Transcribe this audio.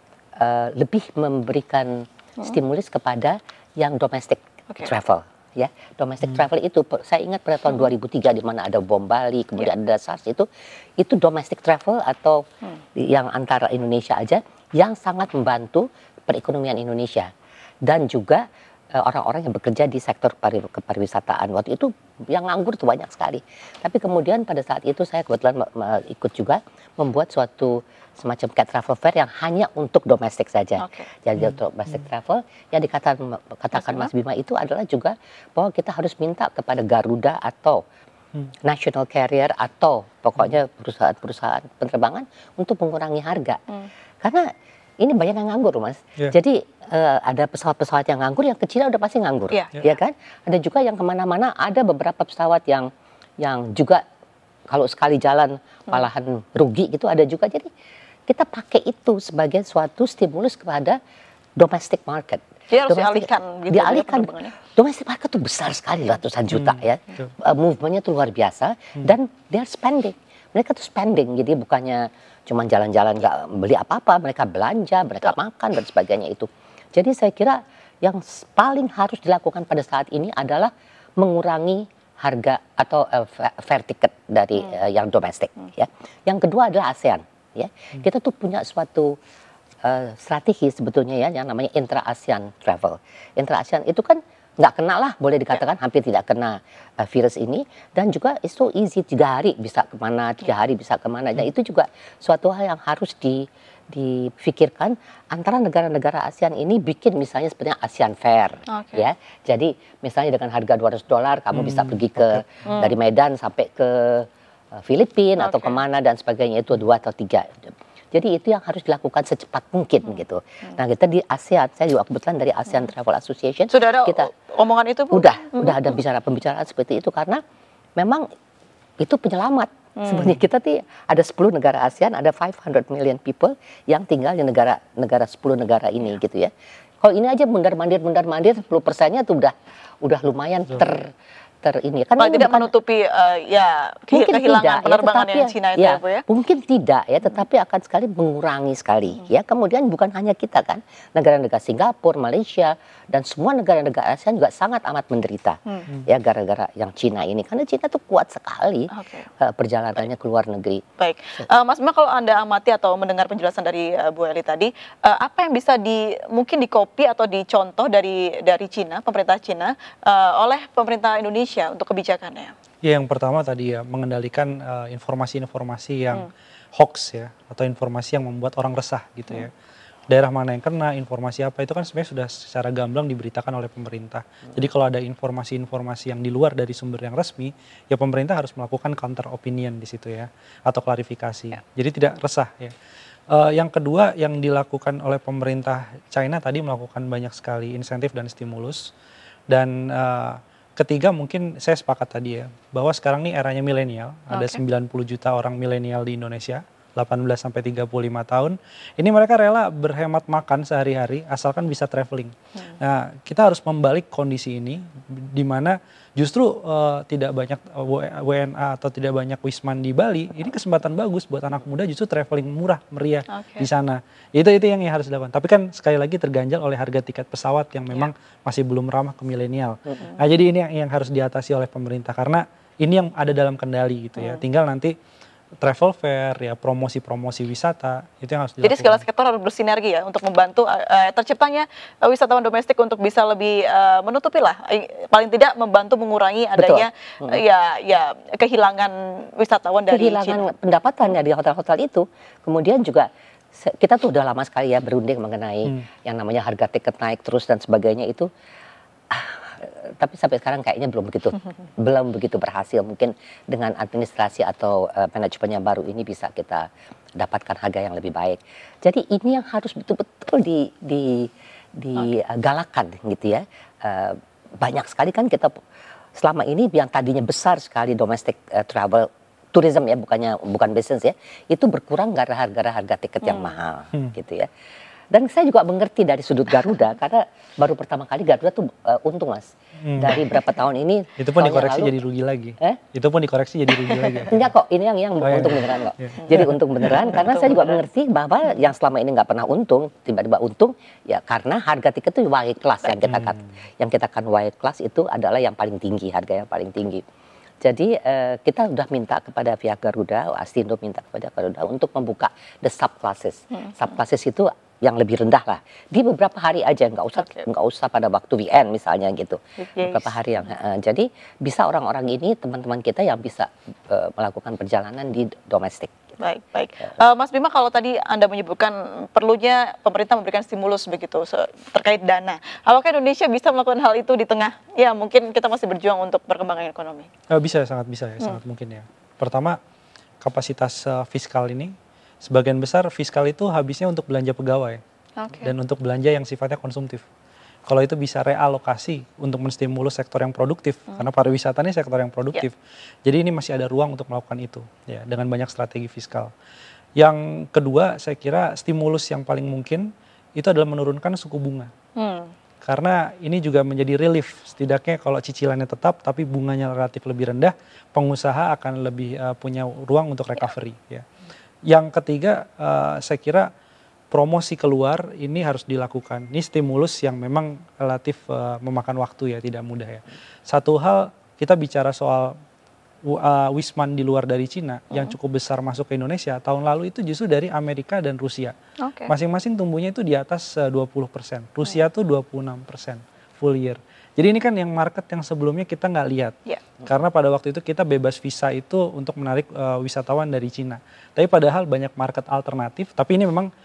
uh, lebih memberikan hmm. stimulus kepada yang domestic okay. travel ya domestic hmm. travel itu saya ingat pada tahun hmm. 2003 di mana ada bom Bali kemudian yeah. ada SARS itu itu domestic travel atau hmm. yang antara Indonesia aja yang sangat membantu perekonomian Indonesia dan juga eh, orang-orang yang bekerja di sektor kepariwisataan waktu itu yang nganggur itu banyak sekali tapi kemudian pada saat itu saya kebetulan ikut juga membuat suatu semacam kayak travel fair yang hanya untuk domestik saja. Okay. Jadi hmm. domestic hmm. travel yang dikatakan katakan Mas Bima itu adalah juga bahwa kita harus minta kepada Garuda atau hmm. national carrier atau pokoknya perusahaan-perusahaan penerbangan untuk mengurangi harga. Hmm. Karena ini banyak yang nganggur, Mas. Yeah. Jadi uh, ada pesawat-pesawat yang nganggur, yang kecil udah pasti nganggur, yeah. ya kan? Ada juga yang ke mana-mana, ada beberapa pesawat yang yang juga kalau sekali jalan hmm. malahan rugi gitu ada juga. Jadi kita pakai itu sebagai suatu stimulus kepada domestic market. Dia harus domestic, dialihkan gitu. Dialihkan. Domestic market itu besar sekali ratusan juta hmm. ya. Uh, movementnya itu luar biasa hmm. dan they are spending. Mereka tuh spending jadi bukannya cuma jalan-jalan nggak beli apa-apa, mereka belanja, mereka Betul. makan dan sebagainya itu. Jadi saya kira yang paling harus dilakukan pada saat ini adalah mengurangi harga atau uh, fair ticket dari hmm. uh, yang domestik hmm. ya. Yang kedua adalah ASEAN ya. Hmm. Kita tuh punya suatu uh, strategi sebetulnya ya yang namanya intra ASEAN travel. Intra ASEAN itu kan nggak kena lah boleh dikatakan ya. hampir tidak kena uh, virus ini dan juga itu so easy tiga hari bisa ke mana tiga ya. hari bisa ke mana dan hmm. itu juga suatu hal yang harus di dipikirkan antara negara-negara ASEAN ini bikin misalnya seperti ASEAN Fair okay. ya jadi misalnya dengan harga 200 dolar kamu hmm. bisa pergi ke okay. hmm. dari Medan sampai ke Filipina okay. atau ke mana dan sebagainya itu dua atau tiga. Jadi itu yang harus dilakukan secepat mungkin hmm. gitu. Hmm. Nah kita di ASEAN, saya juga kebetulan dari ASEAN hmm. Travel Association. Sudah ada kita, omongan itu Bu? Udah, hmm. udah ada bicara pembicaraan seperti itu karena memang itu penyelamat. Hmm. Sebenarnya kita tuh ada 10 negara ASEAN, ada 500 million people yang tinggal di negara negara 10 negara ini gitu ya. Kalau ini aja mundar mandir mundar mandir 10 persennya tuh udah udah lumayan ter ter ini kan tidak bukan, menutupi uh, ya mungkin kehilangan tidak, ya, penerbangan ya, yang Cina itu ya, ya, ya mungkin tidak ya tetapi akan sekali mengurangi sekali hmm. ya kemudian bukan hanya kita kan negara-negara Singapura Malaysia dan semua negara-negara ASEAN juga sangat amat menderita hmm. ya gara-gara yang Cina ini karena Cina tuh kuat sekali okay. uh, eh, perjalanannya ke luar negeri baik uh, Mas Bima kalau anda amati atau mendengar penjelasan dari uh, Bu Eli tadi uh, apa yang bisa di mungkin dikopi atau dicontoh dari dari Cina pemerintah Cina uh, oleh pemerintah Indonesia Indonesia untuk kebijakannya? Ya, yang pertama tadi ya mengendalikan informasi-informasi uh, yang hmm. hoax ya atau informasi yang membuat orang resah gitu ya. hmm. ya. daerah mana yang kena, informasi apa itu kan sebenarnya sudah secara gamblang diberitakan oleh pemerintah. Jadi kalau ada informasi-informasi yang di luar dari sumber yang resmi, ya pemerintah harus melakukan counter opinion di situ ya atau klarifikasi. Jadi tidak resah ya. Uh, yang kedua yang dilakukan oleh pemerintah China tadi melakukan banyak sekali insentif dan stimulus dan uh, ketiga mungkin saya sepakat tadi ya bahwa sekarang ini eranya milenial okay. ada 90 juta orang milenial di Indonesia 18 sampai 35 tahun. Ini mereka rela berhemat makan sehari-hari asalkan bisa traveling. Hmm. Nah, kita harus membalik kondisi ini di mana justru uh, tidak banyak WNA atau tidak banyak wisman di Bali. Ini kesempatan bagus buat anak muda justru traveling murah, meriah okay. di sana. Itu itu yang harus dilakukan. Tapi kan sekali lagi terganjal oleh harga tiket pesawat yang memang yeah. masih belum ramah ke milenial. Hmm. Nah, jadi ini yang, yang harus diatasi oleh pemerintah karena ini yang ada dalam kendali gitu ya. Tinggal nanti travel fair ya promosi-promosi wisata itu yang harus dilakukan. Jadi segala sektor harus bersinergi ya untuk membantu uh, terciptanya uh, wisatawan domestik untuk bisa lebih uh, menutupi lah paling tidak membantu mengurangi adanya hmm. uh, ya ya kehilangan wisatawan dari kehilangan pendapatan ya di hotel-hotel itu. Kemudian juga kita tuh udah lama sekali ya berunding mengenai hmm. yang namanya harga tiket naik terus dan sebagainya itu tapi sampai sekarang kayaknya belum begitu belum begitu berhasil. Mungkin dengan administrasi atau uh, manajemen yang baru ini bisa kita dapatkan harga yang lebih baik. Jadi ini yang harus betul-betul di di digalakan okay. gitu ya. Uh, banyak sekali kan kita selama ini yang tadinya besar sekali domestic uh, travel tourism ya bukannya bukan bisnis ya itu berkurang gara-gara harga tiket hmm. yang mahal hmm. gitu ya dan saya juga mengerti dari sudut Garuda karena baru pertama kali Garuda tuh uh, untung mas. Hmm. Dari berapa tahun ini. Itu pun dikoreksi lalu, jadi rugi lagi. Eh? Itu pun dikoreksi jadi rugi lagi. Enggak kok, ini yang yang oh, iya. untung beneran kok. Yeah. Jadi untung beneran karena saya juga mengerti bahwa yang selama ini nggak pernah untung tiba-tiba untung ya karena harga tiket itu Y class yang kita kan hmm. yang kita kan Y class itu adalah yang paling tinggi harga yang paling tinggi. Jadi uh, kita sudah minta kepada pihak Garuda, Astindo minta kepada Garuda untuk membuka the subclasses. Hmm. Subclasses itu yang lebih rendah lah di beberapa hari aja nggak usah okay. nggak usah pada waktu weekend misalnya gitu yes. beberapa hari yang uh, jadi bisa orang-orang ini teman-teman kita yang bisa uh, melakukan perjalanan di domestik Baik, baik. Uh, Mas Bima, kalau tadi Anda menyebutkan perlunya pemerintah memberikan stimulus begitu terkait dana. Apakah Indonesia bisa melakukan hal itu di tengah? Ya, mungkin kita masih berjuang untuk perkembangan ekonomi. Uh, bisa, sangat bisa ya, hmm. sangat mungkin ya. Pertama, kapasitas uh, fiskal ini sebagian besar fiskal itu habisnya untuk belanja pegawai okay. dan untuk belanja yang sifatnya konsumtif. Kalau itu bisa realokasi untuk menstimulus sektor yang produktif, hmm. karena pariwisata ini sektor yang produktif. Yeah. Jadi ini masih ada ruang untuk melakukan itu, ya dengan banyak strategi fiskal. Yang kedua, saya kira stimulus yang paling mungkin itu adalah menurunkan suku bunga. Hmm. Karena ini juga menjadi relief, setidaknya kalau cicilannya tetap tapi bunganya relatif lebih rendah, pengusaha akan lebih uh, punya ruang untuk recovery. Yeah. Ya. Yang ketiga, uh, saya kira promosi keluar ini harus dilakukan. Ini stimulus yang memang relatif uh, memakan waktu ya, tidak mudah ya. Satu hal kita bicara soal uh, wisman di luar dari Cina uh yang cukup besar masuk ke Indonesia tahun lalu itu justru dari Amerika dan Rusia. Masing-masing tumbuhnya itu di atas uh, 20 persen. Rusia tuh 26 persen full year. Jadi ini kan yang market yang sebelumnya kita nggak lihat. Yeah. Karena pada waktu itu kita bebas visa itu untuk menarik uh, wisatawan dari Cina. Tapi padahal banyak market alternatif, tapi ini memang